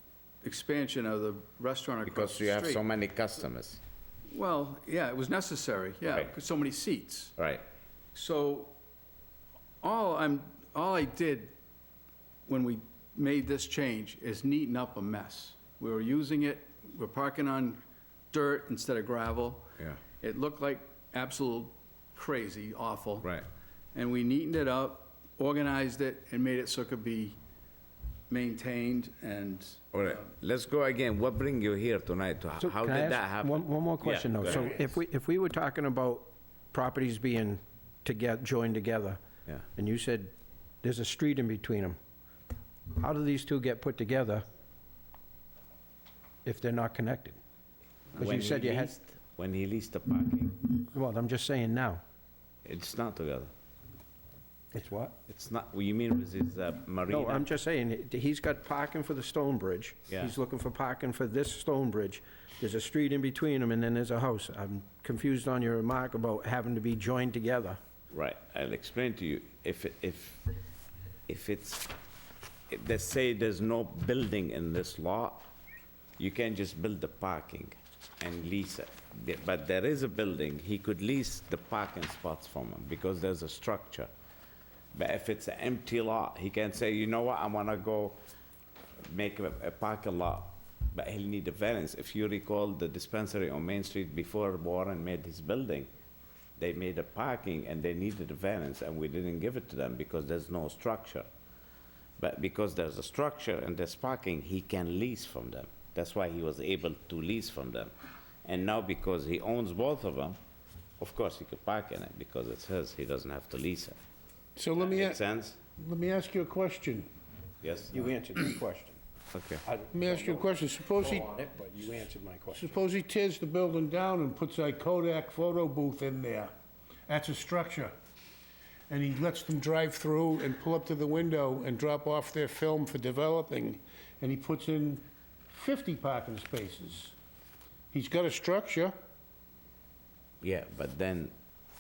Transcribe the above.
expansion of the restaurant across the because street. you have so many customers, Well, yeah, it was necessary, yeah, Right. because so many seats. right? So, all I'm, all I did when we made this change is neaten up a mess. We were using it, we're parking on dirt instead of gravel. Yeah. It looked like absolute crazy, awful. Right. And we neatened it up, organized it, and made it so it could be maintained and. All right, let's go again. What bring you here tonight? To- So How can I did ask that happen? One, one more Yeah, question, though. go So ahead. if we, if we were talking about properties being together, joined together, Yeah. and you said there's a street in between them, how do these two get put together if they're not connected? Because When you he said you had, leased- When he leased the parking, well, I'm just saying now. it's not together. It's what? It's not, what you mean with his uh, marina? No, I'm just saying, he- he's got parking for the stone bridge. Yeah. He's looking for parking for this stone bridge. There's a street in between them, and then there's a house. I'm confused on your remark about having to be joined together. Right, I'll explain to you. If, it- if, if it's, if they say there's no building in this lot, you can just build the parking and lease it. The- But there is a building, he could lease the parking spots from him because there's a structure. But if it's an empty lot, he can say, you know what, I wanna go make a, a parking lot, but he'll need a variance. If you recall the dispensary on Main Street before Warren made his building, they made a parking and they needed a variance and we didn't give it to them because there's no structure. But because there's a structure and there's parking, he can lease from them. That's why he was able to lease from them. And now because he owns both of them, of course he could park in it because it's his, he doesn't have to lease it. So let me, a- Make sense? let me ask you a question. Yes? You answered my question. Okay. Let me ask you a question. Suppose he, on it, but you answered my question. suppose he tears the building down and puts a Kodak photo booth in there. That's a structure. And he lets them drive through and pull up to the window and drop off their film for developing. And he puts in 50 parking spaces. He's got a structure. Yeah, but then,